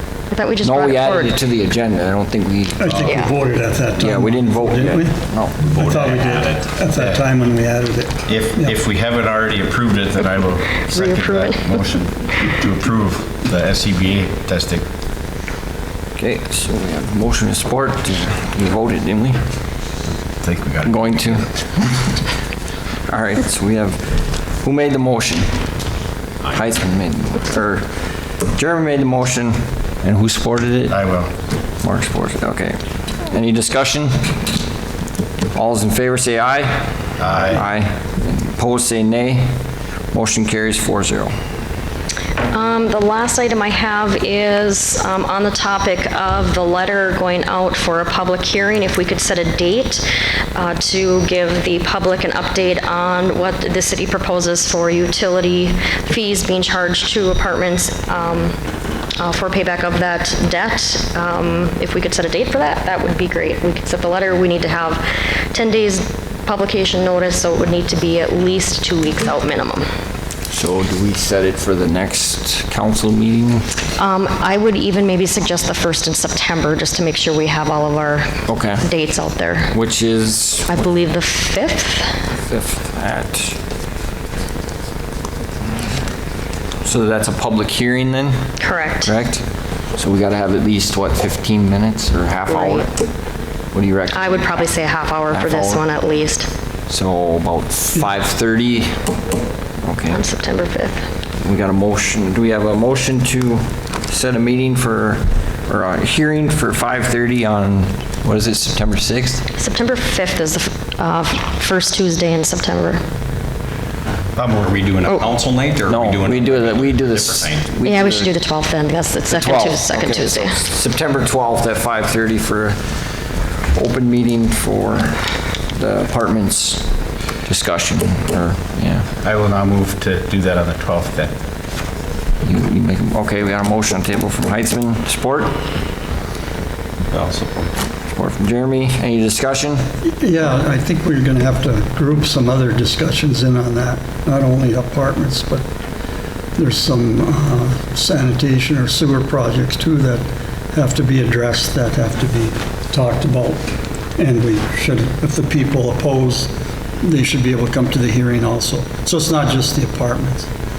I thought we just No, brought we it forward. added it to the agenda. I don't think we, I think we Yeah. voted at that time. yeah, we didn't vote yet. Didn't we? No. I thought we did, at that time when we added it. If, Yeah. if we haven't already approved it, then I will second Reapprove that it. motion to approve the SCBA testing. Okay, so we have motion and support. We voted, didn't we? I think we got it. Going to. All right, so we have, who made the motion? Heitzman made, or Jeremy made the motion, and who supported it? I will. Mark supported, it, okay. Any discussion? All those in favor say aye. Aye. Aye. Opposed, say nay. Motion carries 4-0. Um, The last item I have is um, on the topic of the letter going out for a public hearing, if we could set a date uh, to give the public an update on what the city proposes for utility fees being charged to apartments um, uh, for payback of that debt. Um, If we could set a date for that, that would be great. We could set the letter, we need to have 10 days publication notice, so it would need to be at least two weeks out minimum. So do we set it for the next council meeting? Um, I would even maybe suggest the 1st in September, just to make sure we have all of our Okay. dates out there. Which is I believe the 5th? 5th at... So that's a public hearing then? Correct. correct? So we got to have at least, what, 15 minutes or half hour? Right. What do you reckon? I would probably say a half hour for Half this hour. one at least, So about 5:30? on Okay, Um, September 5th. we got a motion, do we have a motion to set a meeting for, or a hearing for 5:30 on, what is it, September 6th? September 5th is the uh, first Tuesday in September. Um, are we doing a council night or are we Oh. No, doing? we do that, we do this. Different night. Yeah, we should do the 12th then, because it's second 12th, Tuesday, second okay. Tuesday. September 12th at 5:30 for open meeting for the apartments discussion, or, yeah. I will now move to do that on the 12th then. You, you make, okay, we got a motion on the table from Heitzman, support, I'll support. support from Jeremy, any discussion? Yeah, I think we're going to have to group some other discussions in on that, not only apartments, but there's some uh, sanitation or sewer projects too that have to be addressed, that have to be talked about. And we should, if the people oppose, they should be able to come to the hearing also. So it's not just the apartments.